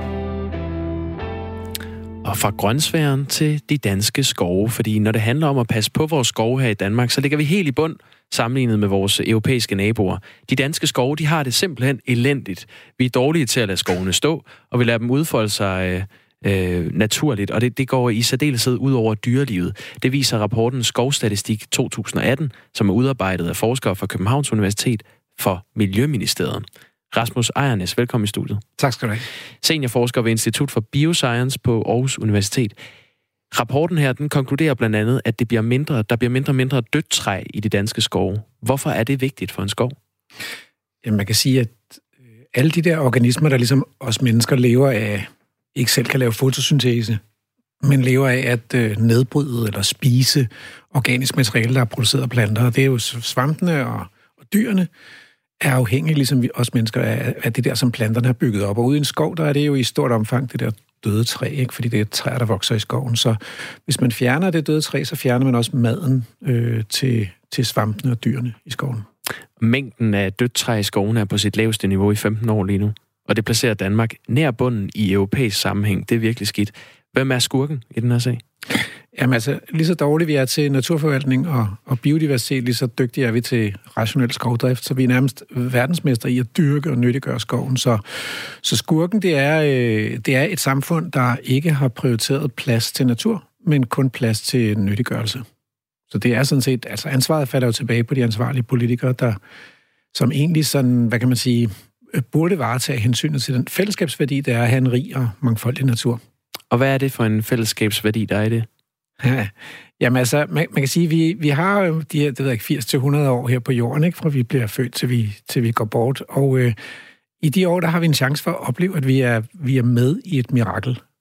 Og fra grønsværen til de danske skove, fordi når det handler om at passe på vores skove her i Danmark, så ligger vi helt i bund sammenlignet med vores europæiske naboer. De danske skove, de har det simpelthen elendigt. Vi er dårlige til at lade skovene stå, og vi lader dem udfolde sig øh, øh, naturligt, og det, det går i særdeleshed ud over dyrelivet. Det viser rapporten Skovstatistik 2018, som er udarbejdet af forskere fra Københavns Universitet for Miljøministeriet. Rasmus Ejernes, velkommen i studiet. Tak skal du have. Seniorforsker ved Institut for Bioscience på Aarhus Universitet. Rapporten her, den konkluderer blandt andet, at det bliver mindre, der bliver mindre og mindre dødt træ i de danske skove. Hvorfor er det vigtigt for en skov? Jamen, man kan sige, at øh, alle de der organismer, der ligesom os mennesker lever af, ikke selv kan lave fotosyntese, men lever af at øh, nedbryde eller spise organisk materiale, der er produceret af planter. Og det er jo svampene og, og dyrene, er afhængige, ligesom vi os mennesker, af, af det der, som planterne har bygget op. Og ude i en skov, der er det jo i stort omfang det der døde træ, ikke? fordi det er træer, der vokser i skoven. Så hvis man fjerner det døde træ, så fjerner man også maden øh, til, til svampene og dyrene i skoven. Mængden af dødt træ i skoven er på sit laveste niveau i 15 år lige nu. Og det placerer Danmark nær bunden i europæisk sammenhæng. Det er virkelig skidt. Hvem er skurken i den her sag? Jamen altså, lige så dårligt vi er til naturforvaltning og, og biodiversitet, lige så dygtige er vi til rationel skovdrift, så vi er nærmest verdensmester i at dyrke og nyttiggøre skoven. Så, så skurken, det er, øh, det er et samfund, der ikke har prioriteret plads til natur, men kun plads til nyttiggørelse. Så det er sådan set, altså ansvaret falder jo tilbage på de ansvarlige politikere, der, som egentlig sådan, hvad kan man sige, øh, burde varetage hensynet til den fællesskabsværdi, der er at have en rig og mangfoldig natur. Og hvad er det for en fællesskabsværdi, der er i det? Ja, jamen altså, man, man kan sige, at vi, vi har jo de her, det ved ikke, 80-100 år her på jorden, ikke? fra vi bliver født til vi, til vi går bort. Og øh, i de år, der har vi en chance for at opleve, at vi er, vi er med i et mirakel.